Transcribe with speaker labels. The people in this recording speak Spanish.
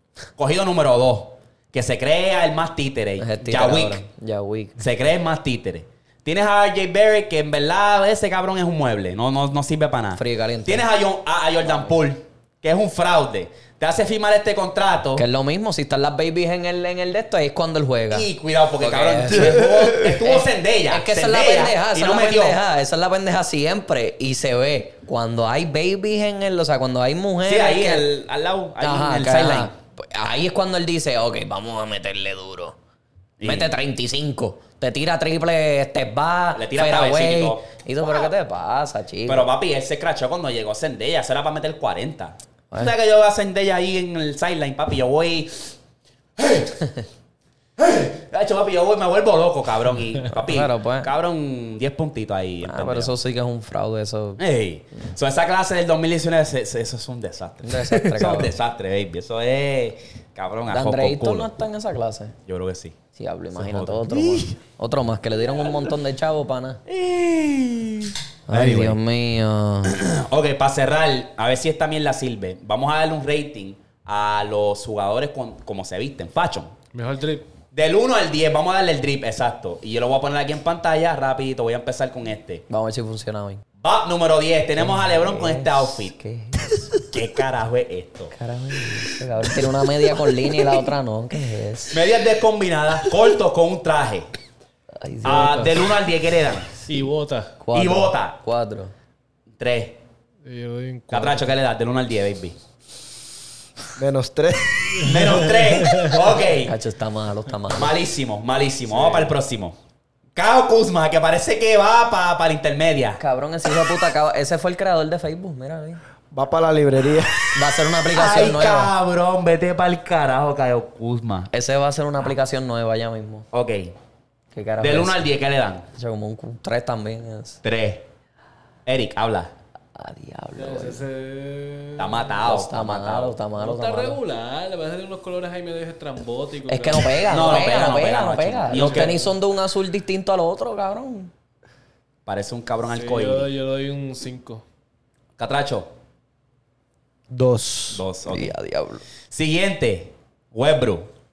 Speaker 1: cogido número dos, que se crea el más títere.
Speaker 2: Es el títere ahora.
Speaker 1: Yawik.
Speaker 2: Este, Yawik.
Speaker 1: Se cree el más títere. Tienes a RJ Barrett, que en verdad ese cabrón es un mueble. No, no, no sirve para nada.
Speaker 2: Frío y caliente.
Speaker 1: Tienes a, John- a- a Jordan Poole, que es un fraude. Te hace firmar este contrato.
Speaker 2: Que es lo mismo, si están las babies en el, en el de esto, ahí es cuando él juega.
Speaker 1: Y cuidado, porque
Speaker 2: Porque
Speaker 1: cabrón,
Speaker 2: es-
Speaker 1: estuvo, estuvo Zendaya,
Speaker 2: Es que esa es la
Speaker 1: Zendaya,
Speaker 2: pendeja,
Speaker 1: y
Speaker 2: esa
Speaker 1: no
Speaker 2: es la
Speaker 1: metió.
Speaker 2: pendeja, esa es la pendeja siempre. Y se ve cuando hay babies en él, o sea, cuando hay mujeres.
Speaker 1: Sí, ahí
Speaker 2: que-
Speaker 1: el- al lado, ahí
Speaker 2: Ajá,
Speaker 1: en el
Speaker 2: que- ajá.
Speaker 1: sideline.
Speaker 2: Pues Ahí es cuando él dice, ok, vamos a meterle duro.
Speaker 1: Y-
Speaker 2: Mete 35. Te tira triple, te va,
Speaker 1: Le tira
Speaker 2: fadeaway.
Speaker 1: cabecito y todo.
Speaker 2: Y tú, pero ¿qué te pasa, chico?
Speaker 1: Pero papi, él se crachó cuando llegó Zendaya. Eso era para meter 40. ¿Tú sabes que yo veo a Zendaya ahí en el sideline, papi? Yo voy... ¡Hey! ¡Hey! De hecho, papi, yo voy, me vuelvo loco, cabrón. Y, papi,
Speaker 2: Claro, pues.
Speaker 1: cabrón, 10 puntitos ahí.
Speaker 2: Ah,
Speaker 1: ¿entendido?
Speaker 2: pero eso sí que es un fraude, eso.
Speaker 1: Ey, so, esa clase del 2019, se- se- eso es un desastre.
Speaker 2: Un desastre,
Speaker 1: Eso es un
Speaker 2: cabrón.
Speaker 1: desastre, baby. Eso es, cabrón, a joco
Speaker 2: Dandreito
Speaker 1: culo.
Speaker 2: no está en esa clase.
Speaker 1: Yo creo que sí.
Speaker 2: Diablo, imagínate otro más. Otro más, que le dieron un montón de chavo, pana. Ay,
Speaker 1: Anyway.
Speaker 2: Dios mío.
Speaker 1: Ok, para cerrar, a ver si esta mierda sirve. Vamos a darle un rating a los jugadores con- como se visten, fashion.
Speaker 3: Mejor trip.
Speaker 1: Del 1 al 10, vamos a darle el drip, exacto. Y yo lo voy a poner aquí en pantalla rapidito, voy a empezar con este.
Speaker 2: Vamos a ver si funciona hoy.
Speaker 1: Va, número 10, tenemos a Lebron con este
Speaker 2: Es
Speaker 1: outfit.
Speaker 2: que-
Speaker 1: ¿Qué carajo es esto?
Speaker 2: Carajo, este cabrón tiene una media con línea y la otra no. ¿Qué es?
Speaker 1: Medias descombinadas, cortos con un traje.
Speaker 2: Ay, Dios.
Speaker 1: Ah, del 1 al 10, ¿qué le dan?
Speaker 3: Y bota.
Speaker 2: Cuatro,
Speaker 1: y bota.
Speaker 2: Cuatro.
Speaker 1: 3.
Speaker 3: Y yo doy un cuatro.
Speaker 1: Catracho, ¿qué le das? Del 1 al 10, baby.
Speaker 4: Menos tres.
Speaker 1: Menos 3. Ok.
Speaker 2: Cacho, está malo, está malo.
Speaker 1: Malísimo, malísimo. Vamos para el próximo. Kao Kuzma, que parece que va para la intermedia.
Speaker 2: Cabrón, ese hijo de puta acaba- Ese fue el creador de Facebook, mira ahí.
Speaker 4: Va para la librería.
Speaker 2: Va a ser una aplicación
Speaker 1: Ay,
Speaker 2: nueva.
Speaker 1: cabrón, vete para el carajo, Kao Kuzma.
Speaker 2: Ese va a ser una aplicación nueva ya mismo.
Speaker 1: Ok.
Speaker 2: ¿Qué carajo
Speaker 1: Del
Speaker 2: es?
Speaker 1: 1 al 10, ¿qué le dan?
Speaker 2: Cacho, como un 3 también es.
Speaker 1: 3. Eric, habla.
Speaker 2: Ah,
Speaker 3: Ese-
Speaker 2: diablo. güey.
Speaker 3: ese-
Speaker 1: Está matado.
Speaker 2: Está malo, está malo,
Speaker 3: está
Speaker 2: está malo.
Speaker 3: regular. Le parece que unos colores ahí medio estrambóticos.
Speaker 2: Es que no pega,
Speaker 1: No,
Speaker 2: no,
Speaker 1: no pega,
Speaker 2: pega, no pega, no
Speaker 1: macho.
Speaker 2: pega.
Speaker 1: Y
Speaker 2: Los
Speaker 1: aunque-
Speaker 2: tenis son de un azul distinto al otro, cabrón.
Speaker 1: Parece un cabrón
Speaker 3: Sí,
Speaker 1: alcohol.
Speaker 3: yo, yo doy un 5.
Speaker 1: Catracho.
Speaker 4: Dos.
Speaker 1: 2.
Speaker 2: Ya, diablo.
Speaker 1: Siguiente. Webbro.